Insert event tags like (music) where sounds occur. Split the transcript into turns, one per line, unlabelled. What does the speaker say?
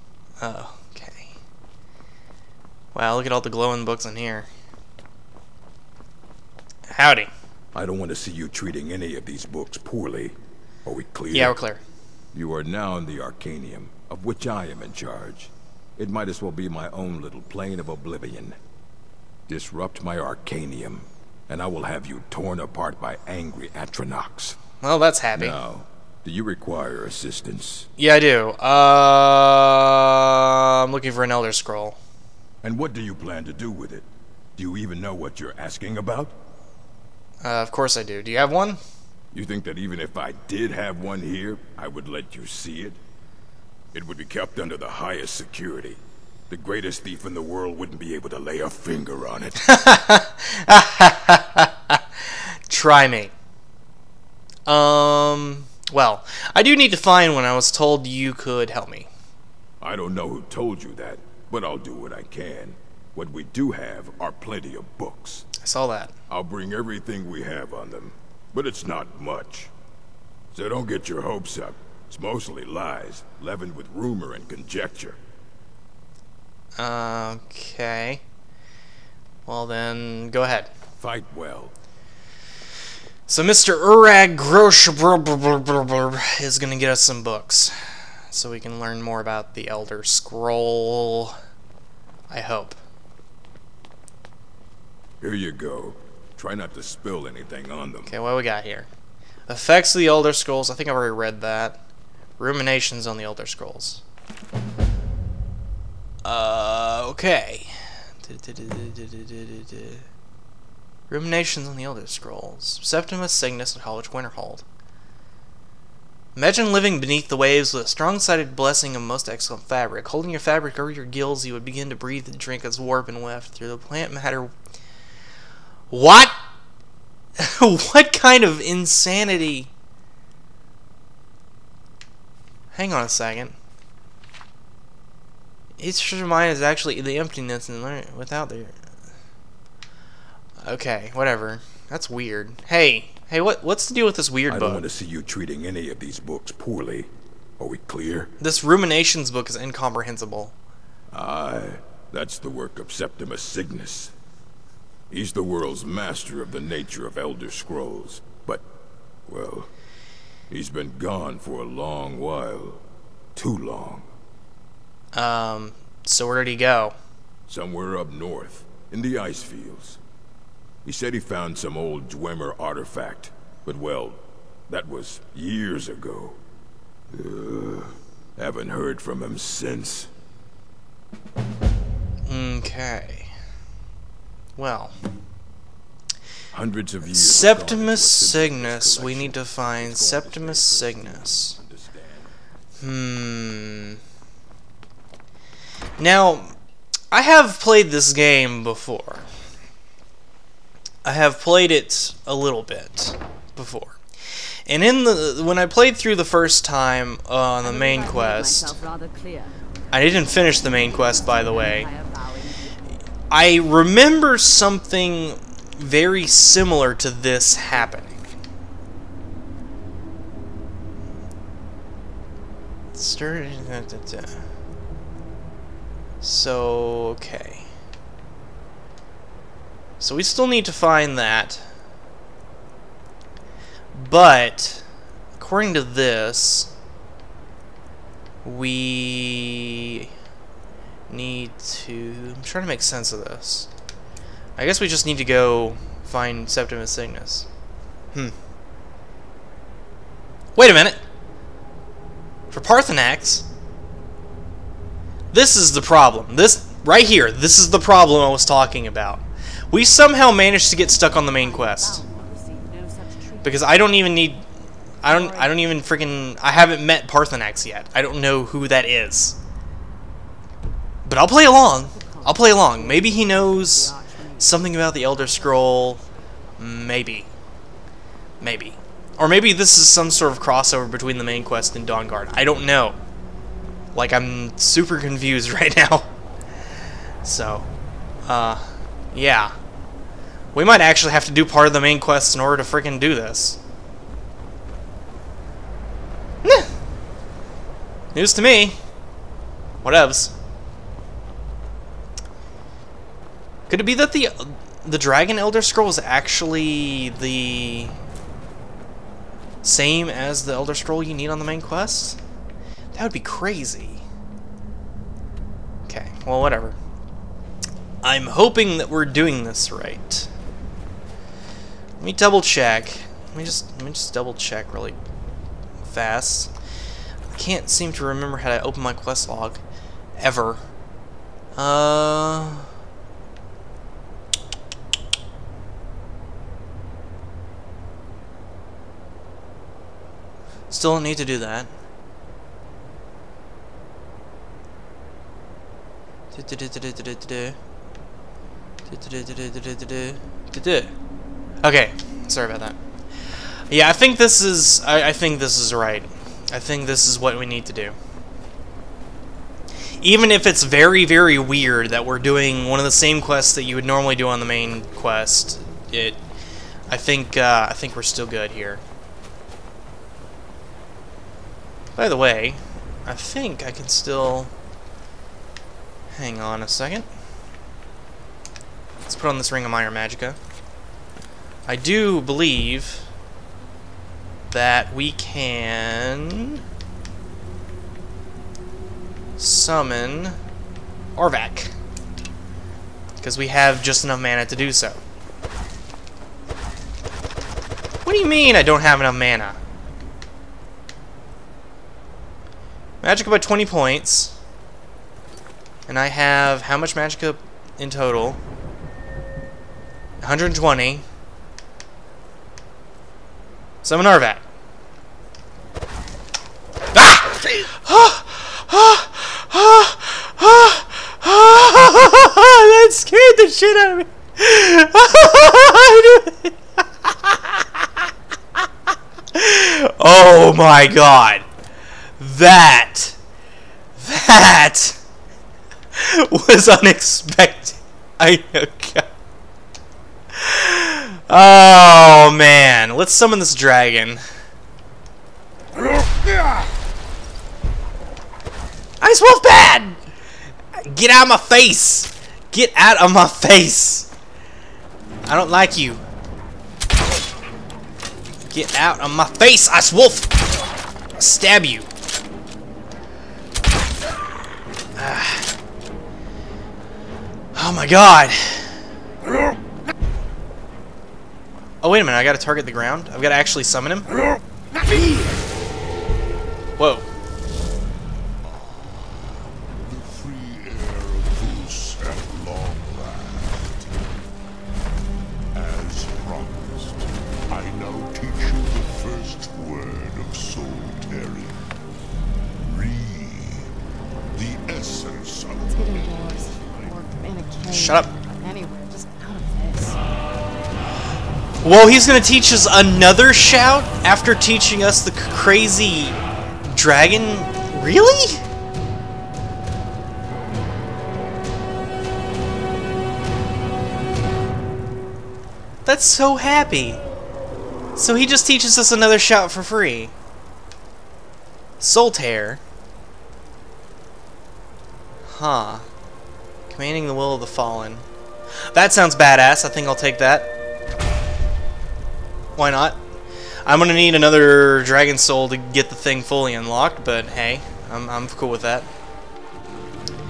Oh, okay. Wow, look at all the glowing books in here. Howdy.
I don't want to see you treating any of these books poorly. Are we clear?
Yeah, we're clear.
You are now in the Arcanaeum, of which I am in charge. It might as well be my own little plane of oblivion. Disrupt my Arcanaeum, and I will have you torn apart by angry Atronachs.
Well, that's happy.
Now, do you require assistance?
Yeah, I do. Uh, I'm looking for an Elder Scroll.
And what do you plan to do with it? Do you even know what you're asking about?
Uh, of course I do. Do you have one?
You think that even if I did have one here, I would let you see it? It would be kept under the highest security. The greatest thief in the world wouldn't be able to lay a finger on it. (laughs)
Try me. Um, well, I do need to find one. I was told you could help me.
I don't know who told you that, but I'll do what I can. What we do have are plenty of books.
I saw that.
I'll bring everything we have on them, but it's not much. So don't get your hopes up. It's mostly lies, leavened with rumor and conjecture.
Okay. Well then, go ahead.
Fight well.
So Mr. Urag Grosh is going to get us some books. So we can learn more about the Elder Scroll. I hope.
Here you go. Try not to spill anything on them.
Okay, what we got here? Effects of the Elder Scrolls. I think I've already read that. Ruminations on the Elder Scrolls. Uh, okay. Ruminations on the Elder Scrolls. Septimus Signus and College Winterhold. Imagine living beneath the waves with a strong-sided blessing of most excellent fabric. Holding your fabric over your gills, you would begin to breathe and drink as warp and weft through the plant matter. What? (laughs) what kind of insanity? Hang on a second. Each mind is actually the emptiness and without the. Okay, whatever. That's weird. Hey, hey, what what's the deal with this weird
I
book?
don't want to see you treating any of these books poorly. Are we clear?
This Ruminations book is incomprehensible.
Aye, that's the work of Septimus Signus. He's the world's master of the nature of Elder Scrolls, but, well, he's been gone for a long while. Too long.
Um, so where did he go?
Somewhere up north, in the ice fields. He said he found some old Dwemer artifact, but well, that was years ago. Haven't heard from him since.
Okay. Well,
Hundreds of years.
Septimus Signus. We need to find Septimus Signus. Hmm. Now, I have played this game before. I have played it a little bit before. And in the when I played through the first time on the main quest, I didn't finish the main quest by the way. I remember something very similar to this happening. So, okay. So we still need to find that. But, according to this, we need to... I'm trying to make sense of this. I guess we just need to go find Septimus Signus. Hmm. Wait a minute! For Paarthurnax, this is the problem. This, right here, this is the problem I was talking about. We somehow managed to get stuck on the main quest. Because I don't even need... I don't, I don't even freaking... I haven't met Paarthurnax yet. I don't know who that is. But I'll play along. I'll play along. Maybe he knows something about the Elder Scroll. Maybe. Maybe. Or maybe this is some sort of crossover between the main quest and Dawnguard. I don't know. Like, I'm super confused (laughs) right now. So, uh, yeah. We might actually have to do part of the main quest in order to freaking do this. News to me. Whatevs. Could it be that the the Dragon Elder Scroll is actually the same as the Elder Scroll you need on the main quest? That would be crazy. Okay, well, whatever. I'm hoping that we're doing this right. Let me double check. Let me just let me just double check really fast. I can't seem to remember how to open my quest log ever. Uh Still don't need to do that. Okay, sorry about that. Yeah, I think this is. I, I think this is right. I think this is what we need to do. Even if it's very, very weird that we're doing one of the same quests that you would normally do on the main quest, it. I think. Uh, I think we're still good here. By the way, I think I can still... Hang on a second. Let's put on this Ring of Minor Magicka. I do believe that we can summon Arvak. Because we have just enough mana to do so. What do you mean I don't have enough mana? Magicka by 20 points. And I have how much Magicka in total? 120. Summon Arvak. Ah! (laughs) that scared the shit out of me. (laughs) oh my god. That, that was unexpected. (laughs) I okay. Oh man, let's summon this dragon. Ice Wolf bad! Get out of my face! Get out of my face! I don't like you. Get out of my face, Ice Wolf! I'll stab you. Ah. Oh my god! Oh wait a minute, I gotta target the ground? I've gotta actually summon him? Whoa.
The free air of Vus at long last. As promised, I now teach you the first word of soul tearing. Read the essence of
Let's get indoors. Or in a cave.
Shut up.
Anywhere, just out of this.
Whoa, he's gonna teach us another shout after teaching us the crazy dragon? Really? That's so happy. So he just teaches us another shout for free. Soul Tear. Huh. Commanding the will of the fallen. That sounds badass. I think I'll take that. Why not? I'm gonna need another Dragon Soul to get the thing fully unlocked, but hey, I'm, I'm cool with that.